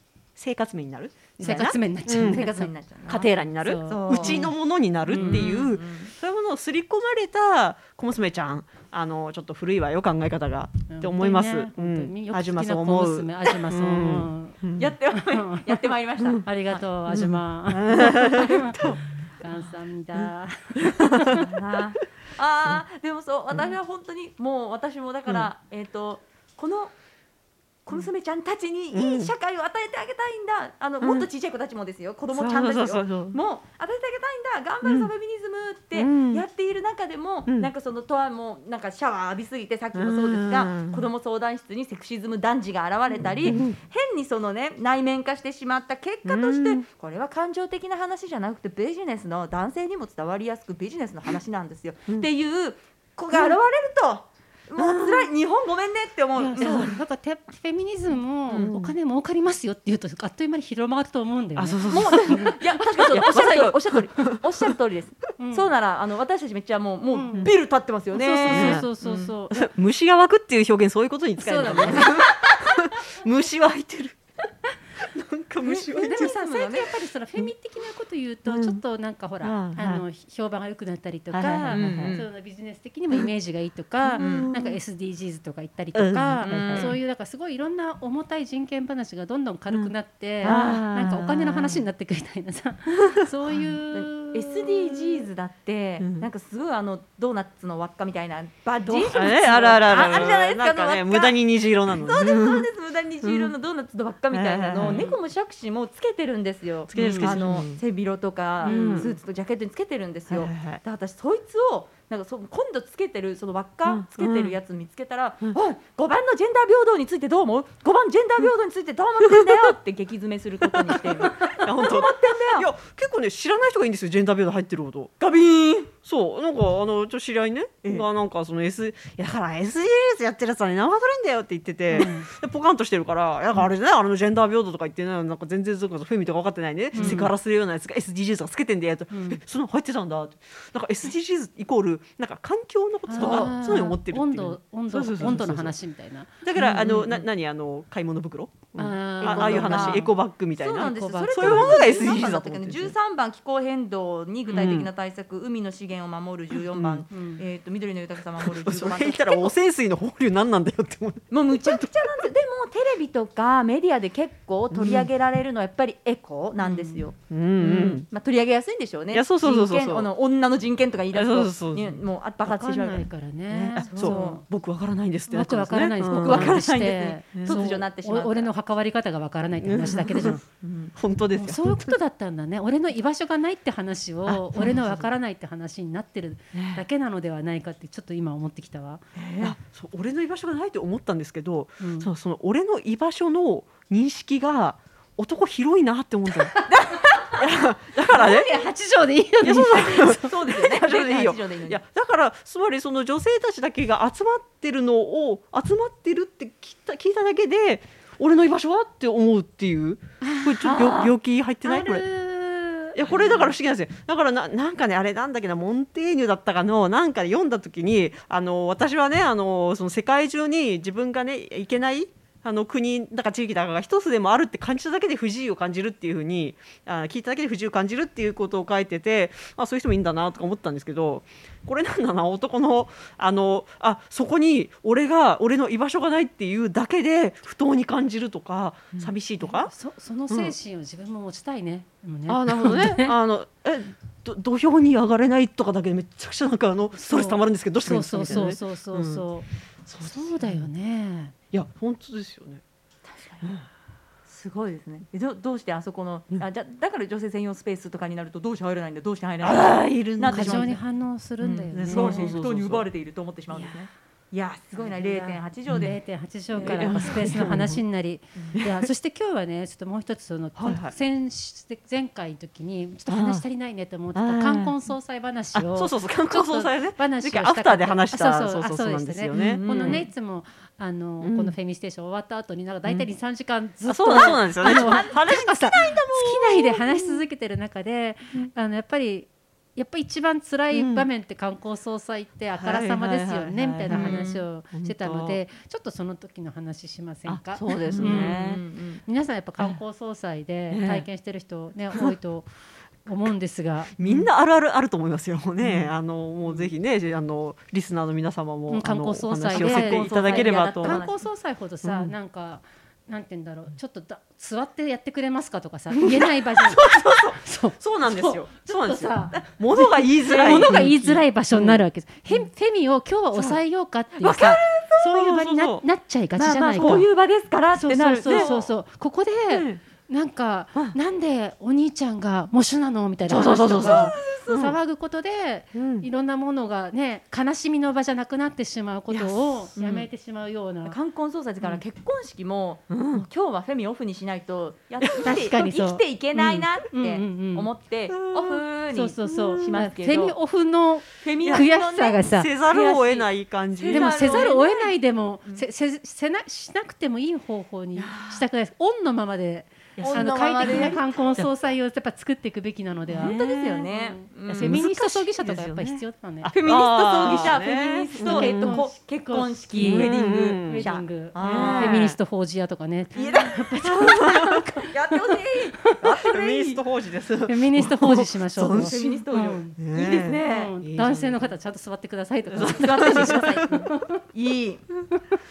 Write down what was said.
生活面になる。みた生いな活面になっちゃう、うん生活になっちゃうな家庭欄になるそううちのものになるっていう、うんうんうんそういうものを刷り込まれた小娘ちゃんあのちょっと古いわよ考え方が、って思います。本当うにね本当にん、よく好味きまなそう小思う娘アジマそう思ううんやってまいやってまいりましたありがと う、あじま。ガンさんだ。ああでもそう私は本当にもう私もだから、えっ、とこの小娘ちゃんたちにいい社会を与えてあげたいんだ、あのもっと小さい子たちもですよ子供ちゃんたちそうそうそようそうもう与えてあげたいんだ頑張るサフェミうニズムっんてやっている中でも、うんなんかそのとはもうなんかシャワー浴びすぎてさっきもそうですが、うん子供相談室にセクシズム男児が現れたり、変にそのね内面化してしまった結果として、うんこれは感情的な話じゃなくてビジネスの男性にも伝わりやすくビジネスの話なんですよ、っていう子が現れると、もう辛い、日本ごめんねって思う。そう、なんかテ、フェミニズムも、お金儲かりますよって言うと、あっという間に広まると思うんだよあねそう。そうそうもういや確かにそうおっしゃる通りおっしゃる通りおっしゃる通りです、んそうならあの私たちめっちゃもうもううんビル立ってますよね、そうそうそうそうそう。虫が湧くっていう表現そういうことに使えるんだね。虫湧い てる。なんか虫湧いでてもる。さ、最近やっぱりそのフェミ的なこと言うと、ちょっとなんかほら、うんあの評判が良くなったりとか、はいはいはいはいそのビジネス的にもイメージがいいとか、なんか SDGs とか言ったりとか、うんそういうなんかすごいいろんな重たい人権話がどんどん軽くなって、うんあーなんかお金の話になってくみたいなさ、そういう。 SDGs だって、うんなんかすごいあのドーナツの輪っかみたいなバッジえあらあらあらああるじゃないですかんかねあの輪っか無駄に虹色なのね。そうですそうです無駄に虹色のドーナツの輪っかみたいなのを、うん猫もシャクシもつけてるんですよつけてるつけてるあのうん背広とか、うんスーツとジャケットにつけてるんですよ、はいはいはいで私そいつをなんかそ今度つけてるその輪っうんかつけてるやつ見つけたら「うんおい5番のジェンダー平等についてどう思う ?5 番ジェンダー平等についてどう思ってんだよ!」って激詰めすることにして いるいや本当。いや結構ね知らない人がいいんですよジェンダー平等入ってることガビーンそうなんかあのちょっと知り合いね、ええがなんかその S いやだから SDGs やってるやつはね生悪いんだよって言ってて、でポカンとしてるからなんかあれねあのジェンダー平等とか言ってないなんか全然そうかフェミとか分かってないね、セクハラするようなやつが SDGs とかつけてんだよと、えそんなの入ってたんだってなんか SDGs イコールなんか環境のこととあかーそういうのを思ってるっていう温度温度そうそうそうそう温度の話みたいな。だからあのな何あの買い物袋、うんあーあああいう話エコバッグみたいそうななんですよエコバッそれグとそういうもの13番が SDGs だったとっけ思ってねる13番気候変動に具体的な対策、海の資源を守る14番、うんえー、と緑の豊かさ守る15それ番言ったら汚染水の放流何なんだよって思うもうむちゃくちゃなんですよでもテレビとかメディアで結構取り上げられるのはやっぱりエコなんですよ、うんうんまあ、取り上げやすいんでしょうねいやそうそうそうそう人権あの女の人権とか言い出すといやそうそうそうねもうあ爆わ発しかてんなしまうからいからね。あそうそう僕わからないんですってなっち僕ゃうんわからないです。ね僕うわんからないわからないんですねそう突如なってしまうからお俺の墓割り方がわからないって話 だけでしょ。本当ですよそういうことだったんだね。俺の居場所がないって話を、俺のわからないって話になってるだけなのではないかってちょっと今思ってきたわ。あそう俺の居場所がないと思ったんですけど、うんそうその俺の居場所の認識が男広いなって思っ たのだからね八畳でいいのいやそう そ うそうですよね大丈夫でいいよ全体以上でいいのにいやだからつまりその女性たちだけが集まってるのを集まってるって聞いた聞いただけで俺の居場所はって思うっていうこれちょっと病病気入ってないこれいやこれだから不思議なんですよだからななんかねあれなんだっけどモンテーニュだったかのなんかで読んだ時にあの私はねあのその世界中に自分がねいけないあの国だか地域だかが一つでもあるって感じただけで不自由を感じるっていうふうにあ聞いただけで不自由を感じるっていうことを書いててあそういう人もいいんだなとか思ったんですけどこれなんだな男のあのあそこに俺が俺の居場所がないっていうだけで不当に感じるとか寂しいとか、そその精神を自分も持ちたいね。でも ねあーなるほどね。あのえど土俵に上がれないとかだけでめちゃくちゃなんかあのストレス溜まるんですけどどうしたそらいいんうですかそうそうそうそみたいなね。うそう。そうだよね。いや本当ですよね。確かにすごいですねえどどうしてあそこの、あじゃだから女性専用スペースとかになるとどうして入れないんだどうして入れないんだああいるんだな過ってしま剰うんにですね反応するんだようね。んそうそうそう人に奪われていると思ってしまうんですねいやすごいな0.8畳で、 0.8畳からやっぱスペースの話になり、いやそして今日はねちょっともう一つその、はいはい先前回の時にちょっと話足りないねと思ってたあー冠婚葬祭話あをそうそうそう観光総裁ね。話を時した期かアったフターで話したあそうそうそうあなんでですすねよね。うんこのねいつもあの、うんこのフェミステーション終わった後になんか大体うん2、3時間ずっあとそうなんそうなんですよね。あの話なんかさ尽きないで話し続けてる中で、あのやっぱりやっぱ一番辛い場面って観光総裁ってあからさまですよねうんみたいな話をしてたので、はちょっとその時の話しませんあかそうですうんね。皆さんやっぱ観光総裁でええ体験してる人、ね、多いと思うんですがみんなあるあるあると思いますよ。もうね、あのもうぜひね、あのリスナーの皆様も、うん観光総裁あでのお話をさせていただければと。観観光光総裁ほどさ、うんなんかなんて言うんだろうちょっとだ座ってやってくれますかとかさ言えない場所 そうそうなんですよ。ちょっとそうなんさですよ。物が言いづらい。物が言いづらい場所になるわけです、へんフェミを今日は抑えようかっていうさそういう場になそうそうそうなっちゃいがちじまあゃまなあいか、こういう場ですからっそうてなるそうそうねそうそうここで、うんなんか、うんなんでお兄ちゃんが喪主なのみたいなそうそうそう話とそうかそうそう騒ぐことで、うんいろんなものがね悲しみの場じゃなくなってしまうことをやめてしまうような、冠婚葬祭から結婚式も、うんもう今日はフェミオフにしないとやって確かにそう生きていけないなってうんうんうんうん思って、うんオフにそうそうそうしフますけどェミオフのフェミ悔しさがささせざるを得ない感じ。でもせざるを得ないでも、んせせせなしなくてもいい方法にしたくないです。オンのままで、オあンののまま快で適な冠婚葬祭をやっぱ作っていくべきなのでは。本当ですよね、うんうんフェミニスト葬儀社とかやっぱり必要だねあ。フェミニスト葬儀あ社、ーフェミニスト、ねえっとこ結婚式、うんウェディング、うウェんディング、フあーェミニスト法事屋とかね。 フやってほしい、フェミニスト法事です。ェミニスト法事しましょうと。そうフェミニスト、うんいいですね、うんいいじゃん男性の方ちゃんと座ってくださいとか。座ってくださいいい、